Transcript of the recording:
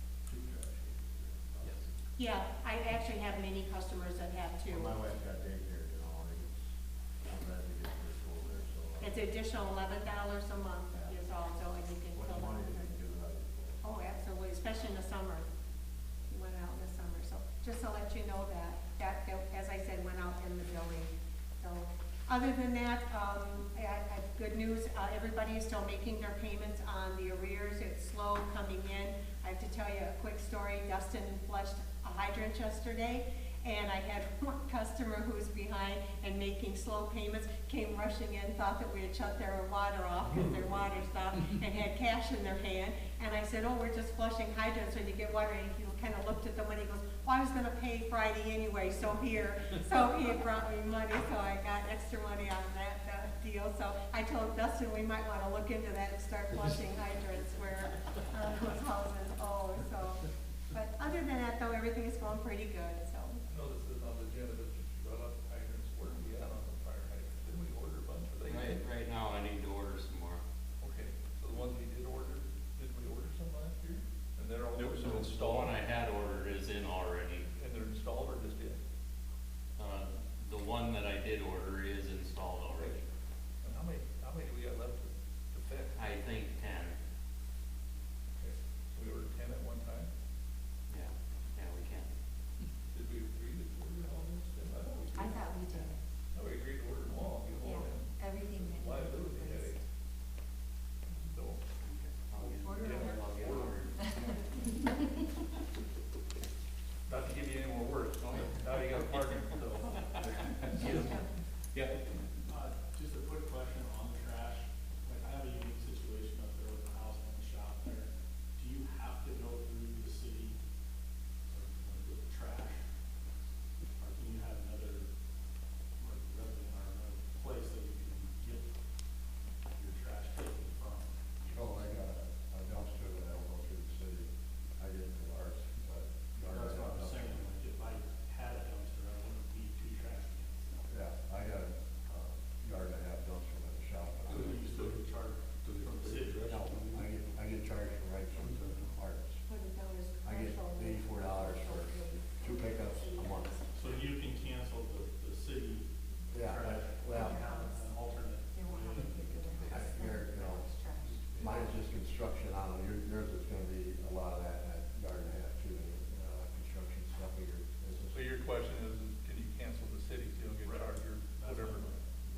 two trash cans. Yes. Yeah, I actually have many customers that have two. Well, My wife got daycare and all, and it's, I'm glad to get her school there, so. uh, It's additional eleven dollars a month is also, and you can What fill money did out. they give out for? Oh, absolutely, especially in the summer. It Went out in the summer, so just to let you know that, that, that, as I said, went out in the building. So, other than that, um, I, I, good news, uh, everybody is still making their payments on the arrears. It's slow coming in. I have to tell you a quick story. Dustin flushed a hydrant yesterday, and I had one customer who was behind and making slow payments, came rushing in, thought that we had shut their water off, because their water stopped, and had cash in their hand. And I said, oh, we're just flushing hydrants when you get water, and he kind of looked at the money, and goes, well, I was gonna pay Friday anyway, so here. So he had brought me money, so I got extra money on that, uh, deal. So I told Dustin, we might wanna look into that and start flushing hydrants where, uh, those houses owe, so. But other than that, though, everything is going pretty good, so. No, this is on the agenda, but you brought up hydrants, where are we at on the fire hydrants? Didn't we order a bunch of these? Right, right now, I need to order some more. Okay, so the ones we did order, did we order some last year? And they're all. Nope, so it's the one I had ordered is in already. And they're installed or just yet? Uh, the one that I did order is installed already. And how many, how many do we got left to, to fix? I think ten. Okay, So we ordered ten at one time? Yeah, yeah, we can. Did we agree to order all those? I thought we I agreed. thought we did, No, we agreed to order them all, you know, and yeah, everything that needed Liability headache. replaced. so. I'll get- Order yeah, them. I'll get ordered. Not to give you any more words, don't you? now you got a partner, so. Yeah. Uh, Just a quick question on the trash. Like, I have a unique situation up there with the house and the shop there. Do you have to go through the city like, with trash? Or can you have another, like, resident or another place that you can get your trash taken from? Oh, I got a a dumpster that I will go through the city. I did it for ours, but. That's what I'm Ours- saying, like, if I had a dumpster, I wouldn't be too trash cans. Yeah, I got a uh, yard and a half dumpster at the shop. but So you still get charged from the city. No, I get, I get charged for right from the parts. Put it down as I get commercial. eighty-four dollars for two pickups a month. So you can cancel the, the city Yeah, trash. and well- have An alternate. They won't have to get rid of I us. figured, you know, Trash. Mine's just construction, I don't know, your- yours is gonna be a lot of that, that yard and a half too, you know, that construction stuff of your business. So your question is, can you cancel the city so you don't get charged or whatever?